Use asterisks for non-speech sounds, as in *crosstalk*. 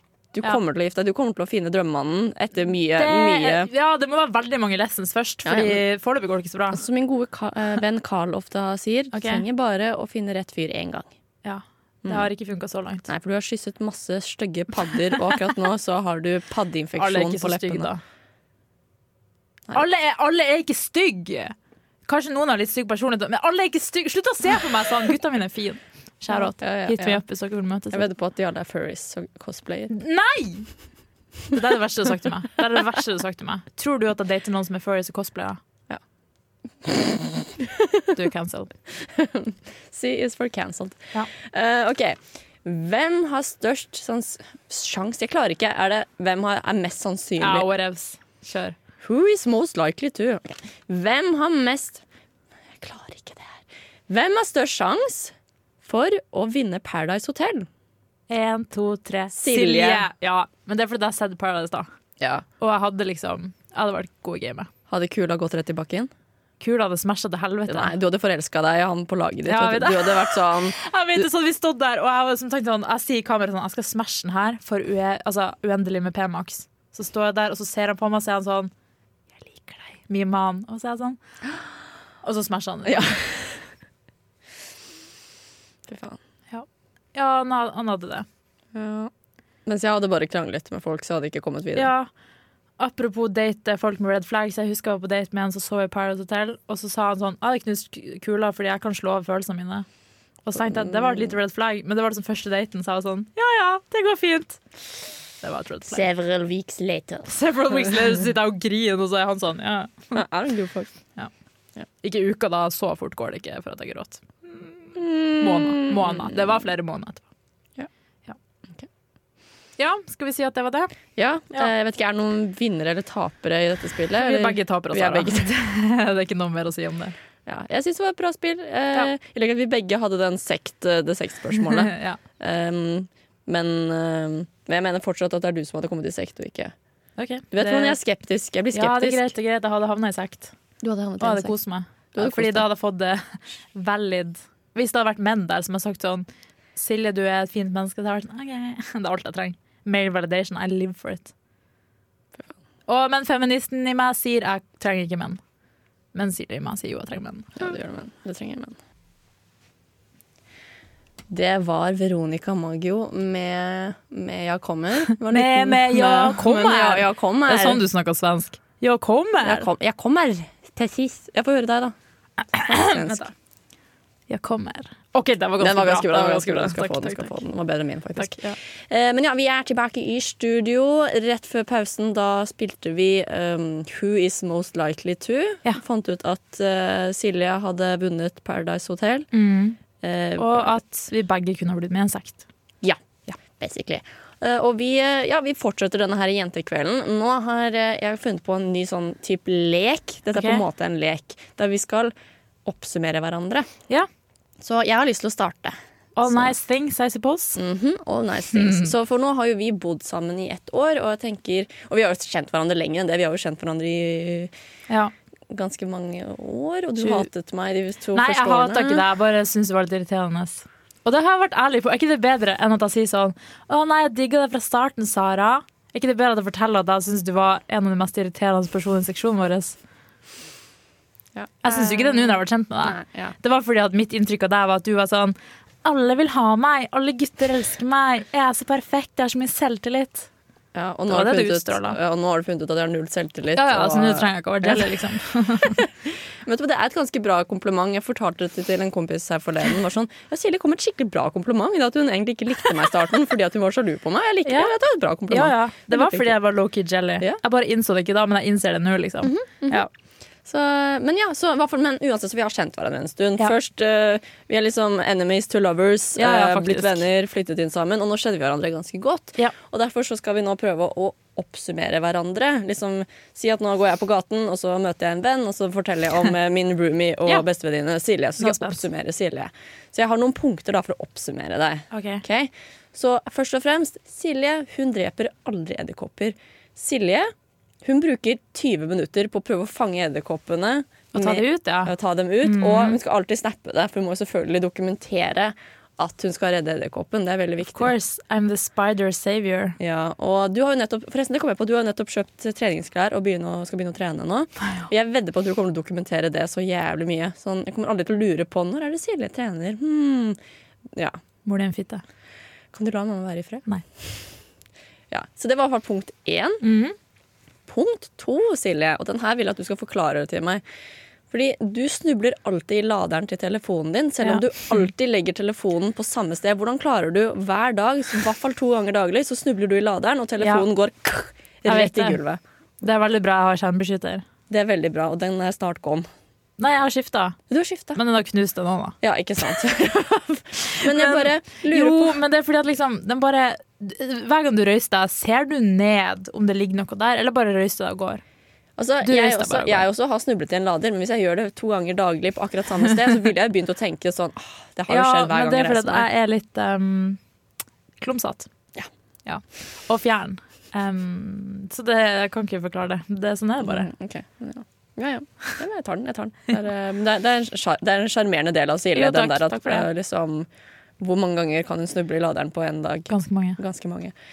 Du Ja. kommer til å gifte deg, du kommer til å finne drømmemannen etter mye, mye Det, ja, det må være veldig mange lessons først, Ja, Altså, ja. Fordi foreløpig går det ikke så bra. Som min gode ka eh, venn Carl ofte sier, Ok. trenger bare å finne rett fyr én gang. Ja, mm. det har ikke funka så langt. Nei, for du har kysset masse stygge padder, og akkurat nå så har du Alle er paddeinfeksjon ikke på så stygge, leppene. da. Alle er, alle er ikke stygge! Kanskje noen har litt stygg personlighet, men alle er ikke stygge! Slutt å se på meg sånn! Gutta mine er fine. Shoutout. Ja, ja, Hit me ja. up hvis dere vil møtes. Jeg vedder på at de alle er furries og cosplayer. Nei! Det der er det verste du har sagt til meg. Det er det verste du har sagt til meg. Tror du at jeg dater noen som er furries og cosplayer? Ja. *laughs* Du er cancelled. C is for cancelled. Ja. Eh, ok. Hvem har størst sans sjans Jeg klarer ikke. Er det hvem har, er mest sannsynlig? Ja, whatevs. Kjør. Who is most likely to? Ok. Hvem har mest Jeg klarer ikke det her. Hvem har størst sjanse for å vinne Paradise Hotel? Én, to, tre. Silje. Ja, men det er fordi jeg har sett Paradise, da. Ja. Og jeg hadde liksom Jeg hadde vært god i gamet. Hadde kula gått rett i bakken? Kula hadde smasha til helvete. Nei, du hadde forelska deg i han på laget ditt. Ja, vet du. du jeg vet hadde vært sånn Jeg vet, sånn, vi stod der, og jeg, var som tenkte sånn, jeg sier i kameraet sånn Jeg skal smashe den her for ue, altså, uendelig med P-Max. Så står jeg der, og så ser han på meg og sier han sånn Jeg liker deg, min mann. Og så er jeg sånn Og så smasher han. Ja, *laughs* Fy faen. han, had- han hadde det. Ja. Mens jeg hadde bare kranglet med folk, så hadde jeg ikke kommet videre. Ja, Apropos date folk med red flags. Jeg husker jeg var på date med en som sov i Paradise Hotel, og så sa han sånn Jeg hadde knust k- kula fordi jeg kan slå av følelsene mine. Og så tenkte jeg det var et lite red flag, men det var liksom første daten, så jeg var sånn Ja ja, det går fint. Det var et red flag. Several weeks later. Several weeks *laughs* later sitter jeg og griner, og så er han sånn ja. Ja, er det en god folk? Ikke uka, da. Så fort går det ikke for at jeg gråter. Mm. Måneder. måneder. Det var flere måneder etterpå. Ja. Ja. Ok. ja, skal vi si at det var det? Ja, Ja. eh, Jeg vet ikke, Er det noen vinnere eller tapere i dette spillet? Vi eller? er begge tapere, Vi er Sara. begge *laughs* det er ikke noe mer å si om det. *laughs* Ja, jeg syns det var et bra spill. Eh, Ja. I tillegg at vi begge hadde den sekt, eh, det sektspørsmålet. *laughs* ja. um, men, eh, men jeg mener fortsatt at det er du som hadde kommet i sekt, og ikke Ok. Du vet Det- hvordan jeg er skeptisk. Jeg blir skeptisk. Ja, det er greit, det er greit. Jeg hadde havna i sekt. Du hadde havnet i Og hadde en sekt. kost meg. Du hadde kost Fordi deg. da hadde jeg fått det valid Hvis det hadde vært menn der som hadde sagt sånn Silje, du er et fint menneske. Det, vært sånn, «Ok». *laughs* det er alt jeg trenger. Male validation. I live for it. Og, men feministen i meg sier jeg trenger ikke menn. Men Silje i meg sier jo jeg trenger menn. Ja, det gjør det, men det trenger jeg, men. Det var Veronica Maggio med, med 'Jeg kommer'. Det var en Med- liten- med «Jeg kommer». Men «Jeg- jeg kommer. Det er sånn du snakker svensk. Ja, kommer! Jeg, kom, jeg kommer. Precis. Jeg får høre deg, da. Svensk. Vent da. Jeg kommer. OK, det var ganske, Den var ganske bra. Det Den, var var ganske bra. Du skal Takk, få den, takk, du skal takk. få den. den var bedre enn min, faktisk. Takk, ja. Eh, Men ja, vi er tilbake i studio. Rett før pausen da spilte vi um, Who is most likely to? Ja. Fant ut at eh, Silje hadde vunnet Paradise Hotel. Mm. Eh, Og at vi begge kunne ha blitt med i en sekt. ja, basically. Eh, og vi, eh, ja, vi fortsetter denne her jentekvelden. Nå har eh, jeg funnet på en ny sånn type lek. Dette er på en Ok. måte en lek der vi skal oppsummere hverandre. Ja. Så jeg har lyst til å starte. All nice things, I suppose. Mhm, all nice Hmm. things. Så for nå har jo vi bodd sammen i ett år, og jeg tenker Og vi har jo kjent hverandre lenger enn det. Vi har jo kjent hverandre i Ja. ganske mange år, og du Tjue- hatet meg de to Nei, første jeg årene. hater ikke det. Jeg bare syns det var litt irriterende. Og det har jeg vært ærlig på. Er ikke det bedre enn at jeg sier sånn Å nei, jeg digga det fra starten, Sara. Er ikke det bedre at jeg forteller at jeg syns du var en av de mest irriterende personene i seksjonen vår? Ja. Jeg syns jo ikke det nå når jeg har vært kjent med deg. Nei, ja. Det var fordi at mitt inntrykk av deg var at du var sånn Alle vil ha meg. Alle gutter elsker meg. Jeg er så perfekt. Jeg har så mye selvtillit. Ja, og, Det nå har var du det du funnet ut, utstråla. ja, og nå har du funnet ut at jeg har null selvtillit. Ja, ja, og- altså nå trenger jeg ikke å være delt, liksom. Men vet du hva, det er et ganske bra kompliment. Jeg fortalte det til en kompis her forleden. Hun Var sånn, ja, Silje kom med et skikkelig bra kompliment. i det At hun egentlig ikke likte meg i starten fordi at hun var sjalu på meg. Jeg liker Ja. det, det er et bra kompliment. *laughs* Ja, ja. Det var likte fordi jeg jeg var low-key jelly. Ja. Jeg bare innså det ikke da, men jeg innser det nå, liksom. ja. Så, men ja, så, i hvert fall- men uansett så vi har kjent hverandre en stund. Ja. Først eh, vi er liksom enemies to lovers, Ja, ja, eh, faktisk. blitt venner, flyttet inn sammen, og nå kjenner vi hverandre ganske godt. Ja. Og derfor så skal vi nå prøve å oppsummere hverandre. Liksom Si at nå går jeg på gaten, og så møter jeg en venn, og så forteller *laughs* jeg om eh, min roomie og Ja. bestevenninne Silje. Så skal Nå jeg spent. oppsummere Silje. Så jeg har noen punkter da for å oppsummere deg. Ok. Ok? Så først og fremst, Silje hun dreper aldri edderkopper. Silje Hun bruker 20 minutter på å prøve å fange edderkoppene. Å ta med- det ut, ja, ja. Mm. ta dem ut. Og hun skal alltid snappe det, for hun må jo selvfølgelig dokumentere at hun skal redde edderkoppen. Det er veldig Of viktig. course, I'm the spider savior. Ja, og du har jo nettopp, forresten, det kom jeg på, du har jo nettopp kjøpt treningsklær og begynne å- skal begynne å trene nå. Og jeg vedder på at du kommer til å dokumentere det så jævlig mye. Sånn, jeg kommer aldri til å lure på når er det Silje trener. Hmm. Ja. Mor di er en fitte. Kan du la mamma være i fred? Nei. Ja, så det var i hvert fall punkt én. Mhm. Punkt to, Silje, og den her vil jeg at du skal forklare til meg. Fordi du snubler alltid i laderen til telefonen din, selv om Ja. du alltid legger telefonen på samme sted. Hvordan klarer du hver dag, så i hvert fall to ganger daglig, så snubler du i laderen, og telefonen går kkk, Jeg vet rett i det. gulvet. Det er veldig bra jeg har skjermbeskytter. Det er veldig bra, og den eh, er snart gone. Nei, jeg har skifta, Du har skifta. men den har knust den òg, da. Ja, ikke sant. *laughs* Men jeg Men- bare lurer Jo, på men det er fordi at liksom den bare Hver gang du røyser deg, ser du ned om det ligger noe der, eller bare røyser du deg og går? Altså, Du jeg, rister også, bare, bare. jeg også har snublet i en lader, men hvis jeg gjør det to ganger daglig på akkurat samme sted, så ville jeg begynt å tenke sånn «Åh, Det har jo ja, skjedd hver men gang det jeg er fordi reiser at meg. jeg er litt um, klumsete. Ja. Ja. Og fjern. Um, så det, jeg kan ikke forklare det. Det er sånn er det bare. Mm, ok. Ja. Ja, ja. ja. men Jeg tar den. jeg tar den. Det er, eh, men det er, det er en sjar- det er en sjarmerende del av Silje. Jo, takk, den der at, takk for det. eh, Liksom, hvor mange ganger kan hun snuble i laderen på en dag? Ganske mange. Ganske mange.